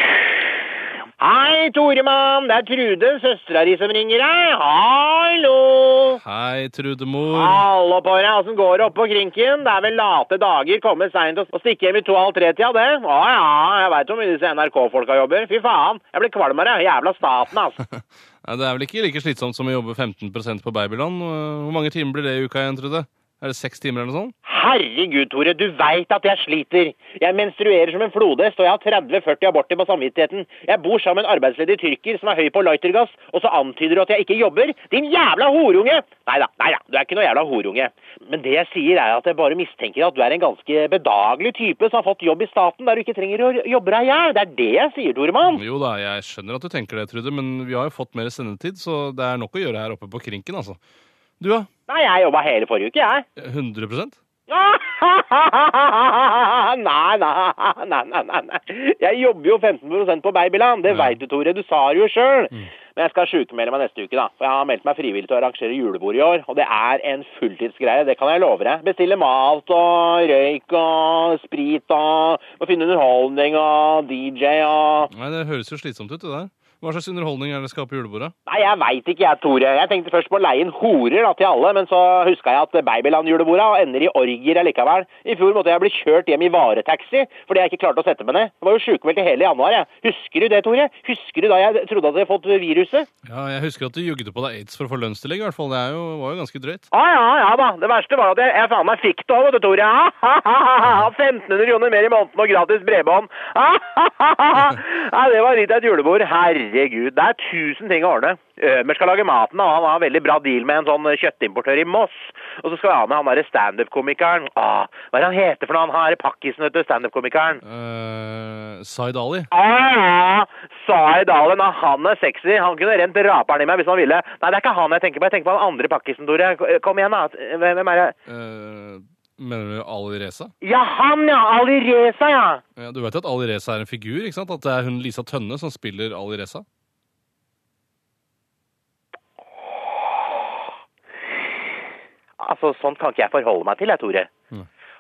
Hei, Toremann. Det er Trude, søstera di, som ringer deg. Hallo! Hei, Trudemor. Hallo på deg. Åssen går det oppe på krinken? Det er vel late dager, komme seint og og stikke hjem i to-halv tre-tida, det. Å ja, jeg veit hvor mye disse NRK-folka jobber. Fy faen. Jeg blir kvalm av det. Jævla staten, altså. Nei, Det er vel ikke like slitsomt som å jobbe 15 på Babyland? Hvor mange timer blir det i uka igjen, Trude? Er det seks timer eller noe sånt? Herregud, Tore, du veit at jeg sliter. Jeg menstruerer som en flodhest, og jeg har 30-40 aborter på samvittigheten. Jeg bor sammen med en arbeidsledig tyrker som er høy på lightergass, og så antyder du at jeg ikke jobber? Din jævla horunge! Nei da, nei da, du er ikke noe jævla horunge. Men det jeg sier, er at jeg bare mistenker at du er en ganske bedagelig type som har fått jobb i staten der du ikke trenger å jobbe deg i hjel. Det er det jeg sier, Toremann. Jo da, jeg skjønner at du tenker det, Trude, men vi har jo fått mer sendetid, så det er nok å gjøre her oppe på krinken, altså. Du, ja? Nei, jeg jobba hele forrige uke, jeg. 100 Nei, nei, nei, nei, nei, nei. Jeg jobber jo 15 på Babyland. Det Ja. vet du, Tore. Du sa det jo sjøl. Men jeg skal sjukmelde meg neste uke, da. For jeg har meldt meg frivillig til å arrangere julebord i år. Og det er en fulltidsgreie, det kan jeg love deg. Bestille mat og røyk og sprit og Må finne underholdning og DJ og Nei, det høres jo slitsomt ut, det der. Hva slags underholdning er det skal ha på julebordet? Nei, jeg veit ikke jeg, Tore. Jeg tenkte først på å leie inn horer da, til alle, men så huska jeg at Babyland-juleborda ender i orgier allikevel. I fjor måtte jeg bli kjørt hjem i varetaxi fordi jeg ikke klarte å sette meg ned. Jeg var jo sjukmeldt i hele januar, jeg. Husker du det, Tore? Husker du da jeg trodde at jeg hadde fått viruset? Ja, Jeg husker at du jugde på deg aids for å få lønnstillegg, i hvert fall. Det er jo, var jo ganske drøyt. Ja, ja, ja da. Det verste var at jeg, jeg faen meg fikk det òg, vet du, Tore. Ah, ha, ha, ha, ha. 1500 kroner mer i måneden og gratis bredbånd. Ah, ha, ha, ha, ha. Nei, det var litt av et julebord. Herregud. Det er tusen ting å ordne. Ømer skal lage maten, og han har en veldig bra deal med en sånn kjøttimportør i Moss. Og så skal vi ha med han derre standup-komikeren. Ah, hva er det han heter for noe? Han har pakkisen, vet du, standup-komikeren. Uh, Zaid Ali. Ah, ja. Zaid Alen, ah, han er sexy. Han kunne rent raperen i meg hvis han ville. Nei, det er ikke han jeg tenker på. Jeg tenker på han andre pakkisen, Tore. Kom igjen, da. Hvem er det? Eh, mener du Ali Reza? Ja, han ja! Ali Reza, ja! Ja, du vet jo at Ali Reza er en figur? ikke sant? At det er hun Lisa Tønne som spiller Ali Reza? Altså, Sånt kan ikke jeg forholde meg til, jeg, Tore. Nei.